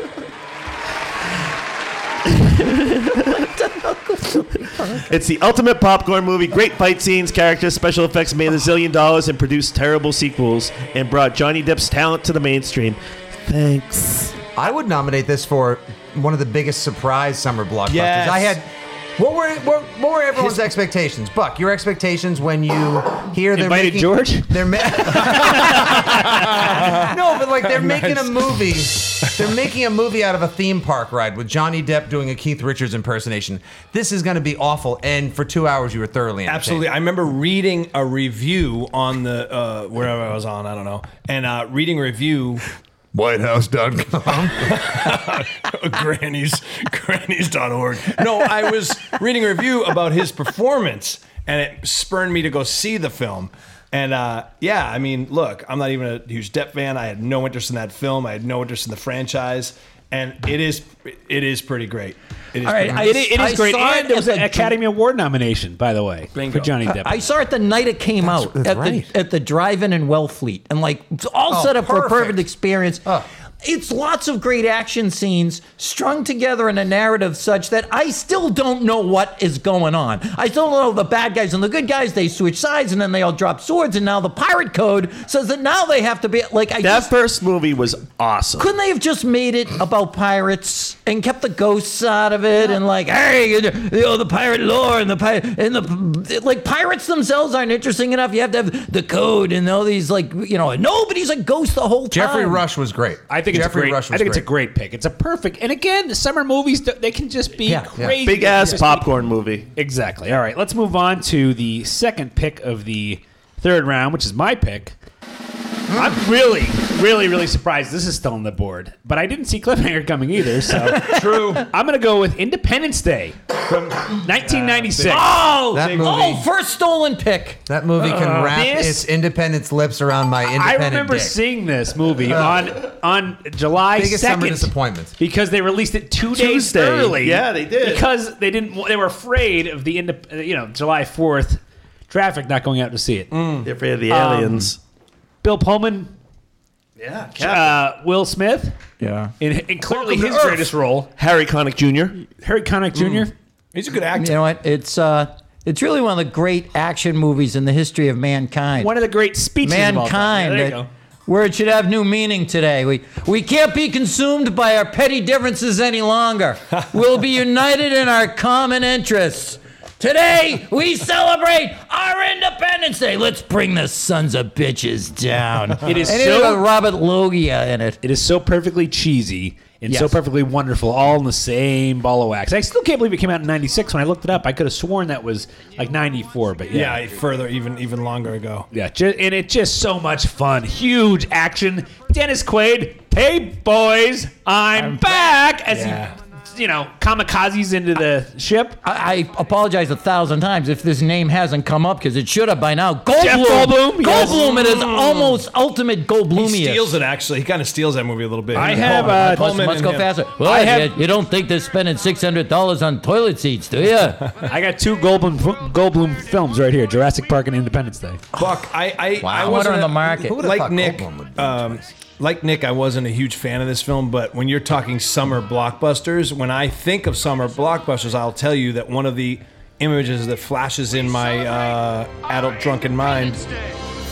It's the ultimate popcorn movie. Great fight scenes, characters, special effects made a zillion dollars and produced terrible sequels and brought Johnny Depp's talent to the mainstream. Thanks. I would nominate this for one of the biggest surprise summer blockbusters. Yes. I had. What were what, what were everyone's expectations, Buck? Your expectations when you hear they're Invited making, George? They're ma- no, but like they're making a movie. They're making a movie out of a theme park ride with Johnny Depp doing a Keith Richards impersonation. This is going to be awful. And for two hours, you were thoroughly entertained. Absolutely. I remember reading a review on the uh, wherever I was on, I don't know, and uh, reading a review. WhiteHouse.com. grannies, grannies.org. No, I was reading a review about his performance and it spurned me to go see the film. And uh, yeah, I mean, look, I'm not even a huge Depp fan. I had no interest in that film. I had no interest in the franchise. And it is it is pretty great. It is All right, pretty I- great. It, it is I great. saw And it it was at an the- Academy Award nomination, by the way, for Johnny Depp. I saw it the night it came out that's at, right. the, at the drive-in in Wellfleet, and like it's all Oh, set up for a perfect. perfect experience. Oh. It's lots of great action scenes strung together in a narrative such that I still don't know what is going on. I still don't know the bad guys and the good guys. They switch sides and then they all drop swords, and now the pirate code says that now they have to be like. I That just, first movie was awesome. couldn't they have just made it about pirates and kept the ghosts out of it and like hey you know the pirate lore and the pirate and the like pirates themselves aren't interesting enough you have to have the code and all these like you know nobody's a ghost the whole time Jeffrey Rush was great. I think Jeffrey it's a great. Rush was I think great. it's a great pick. It's a perfect. And again, the summer movies they can just be Yeah, yeah. crazy. Big ass popcorn movie. Exactly. All right, let's move on to the second pick of the third round, which is my pick. I'm really, really, really surprised this is still on the board, but I didn't see Cliffhanger coming either. So true. I'm gonna go with Independence Day from uh, 1996. oh That oh movie- first stolen pick That movie can wrap Uh-huh. this- its independence lips around my I independent remember dick. Uh, seeing this movie on on July Biggest summer 2nd, disappointment. because they released it two days Tuesday. early. Yeah, they did. because they didn't. They were afraid of the end of, you know July Fourth traffic not going out to see Mm. it. They're afraid of the Um, aliens. Bill Pullman, yeah, uh, Will Smith, Yeah. and, and clearly Welcome to his Earth. greatest role, Harry Connick Jr. Harry Connick Jr. He's a good actor. you know what it's uh it's really one of the great action movies in the history of mankind One of the great speeches. of all time. mankind Yeah, there you that go. where it should have new meaning today. We, we can't be consumed by our petty differences any longer. we'll be united in our common interests. Today, we celebrate our Independence Day. Let's bring the sons of bitches down. It is Uh-huh. and so- it'll have Robert Loggia in it. It is so perfectly cheesy and so Yes. perfectly wonderful, all in the same ball of wax. I still can't believe it came out in '96. When I looked it up, I could have sworn that was like '94, but yeah. Yeah, further, even even longer ago. Yeah, ju- and it's just so much fun. Huge action. Dennis Quaid, hey boys, I'm, back. As Yeah. he, you know, kamikazes into the ship. I, I apologize a thousand times if this name hasn't come up because it should have by now. Goldblum. Jeff Goldblum, yes. Goldblum. It is almost ultimate Goldblumiest. He steals it actually. He kind of steals that movie a little bit. I Even have Pullman- uh, Pullman must, must and go him. faster. Well, you, you don't think they're spending six hundred dollars on toilet seats, do you? I got two Goldblum, Goldblum films right here: Jurassic Park and Independence Day. Fuck, I I, Wow. I What wasn't on a- the market? Who would've Like thought Nick, Goldblum um, like Nick, I wasn't a huge fan of this film. But when you're talking summer blockbusters, when I think of summer blockbusters, I'll tell you that one of the images that flashes in my uh, adult drunken mind.